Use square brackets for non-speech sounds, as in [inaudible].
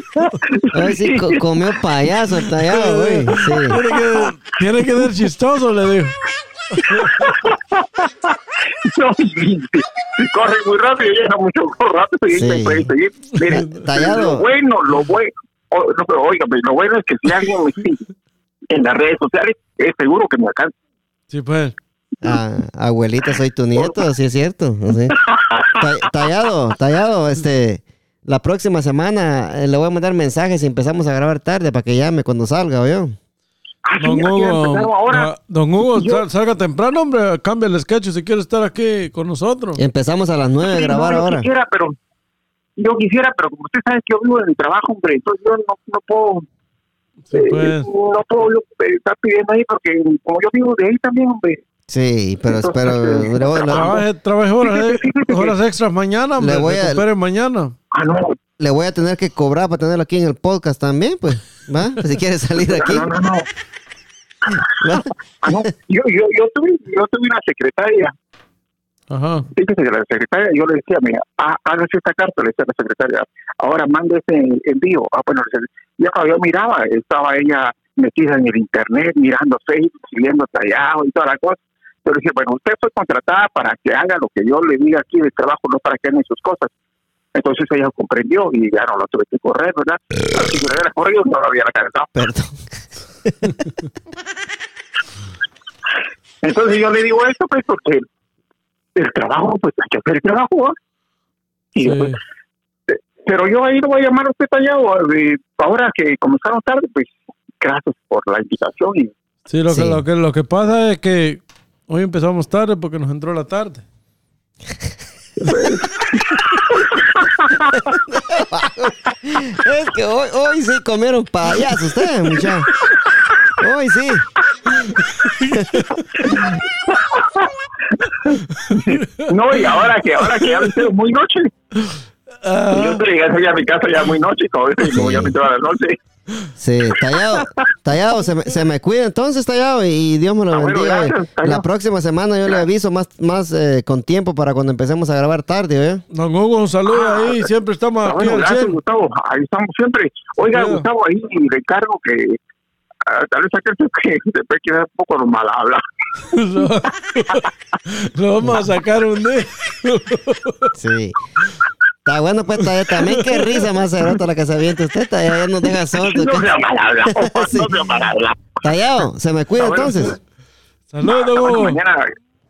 Ay, sí, co- comió payaso [laughs] el tallado, Ah, güey. Sí. Tiene, que, tiene que ser chistoso, le dijo. No, [laughs] sí, sí. si corren muy rápido, yo no mucho corro rápido y ahí Sí. me pueden seguir. Mire, [laughs] Tallado. lo bueno, lo bueno, o- no, pero óigame, lo bueno es que si alguien me sigue en las redes sociales, es seguro que me alcanza. Sí, pues. Ah, abuelita, soy tu nieto, sí es cierto. sí. Ta- Tallado, tallado, este. La próxima semana eh, le voy a mandar mensajes y empezamos a grabar tarde para que llame cuando salga, yo. Ah, sí, Don mira, ya Hugo, empezaron ahora. ah, don Hugo Yo- sal- salga temprano, hombre, cambia el sketch si quiere estar aquí con nosotros. Empezamos a las 9 a Sí, grabar no, yo ahora. Quisiera, pero yo quisiera, pero como usted sabe que yo vivo de mi trabajo, hombre, entonces yo no, no puedo, Sí, eh, pues. no puedo yo, eh, estar pidiendo ahí porque como yo vivo de ahí también, hombre. Sí, pero, pero le, voy, le- Trabaje, trabaje horas, eh, horas extras mañana, hombre. Le voy a- recupere mañana. Ah, no, le voy a tener que cobrar para tenerlo aquí en el podcast también, pues. ¿Va? Si quiere salir aquí. Ah, no, no, no. ¿va? [laughs] Ah, [laughs] no. Yo, yo, yo, tuve, yo tuve una secretaria, Ajá. fíjese que la secretaria, yo le decía, mira, ah, hágase esta carta, le decía a la secretaria, ahora mándese en, en vivo. Ah, bueno, le decía, ya cuando yo miraba, estaba ella metida en el internet, mirando Facebook, siguiendo tallado y toda la cosa. Yo le dije, bueno, usted fue contratada para que haga lo que yo le diga aquí de trabajo, no para que hagan sus cosas. Entonces ella comprendió y ya no la tuve que correr, ¿verdad? Pero Si me hubiera corrido, no la hubiera cargado. Perdón. Entonces yo le digo esto, pues, porque el trabajo, pues hay que hacer el trabajo. ¿va? Y Sí. yo, pues, pero yo ahí lo voy a llamar a usted para allá, o, eh, ahora que comenzaron tarde, pues gracias por la invitación y Sí, lo, Sí. Que, lo, que, lo que pasa es que hoy empezamos tarde porque nos entró la tarde. Es que hoy, hoy sí comieron payaso ustedes, muchachos. Hoy sí. No, y ahora que ahora que ya me hicieron muy noche. Y yo te llegué a salir a mi casa ya muy noche y todo eso, y como ya me entró a la noche. Sí, tallado, tallado, se me, se me cuida entonces, tallado, y Dios me lo Ah, bueno, bendiga. gracias, Tallao. la próxima semana yo le aviso más, más eh, con tiempo para cuando empecemos a grabar tarde, ¿eh? Don Hugo, un saludo ahí. Siempre estamos Ah, aquí bueno, al gracias, 100. Gustavo. Ahí estamos siempre. Oiga, Claro. Gustavo, ahí le encargo que ah, tal vez aquel que después queda un poco mal habla. [laughs] Lo, lo vamos a sacar un día. Sí. Está bueno, pues, Tallao, también qué risa más cerota la que se avienta usted, Tallao, ya nos deja [laughs] sordos. No sea mal habla. [laughs] Sí. No sea mal habla. Tallado, se me cuida Ah, bueno, entonces. sí. Saludos, Hasta don Hugo. mañana.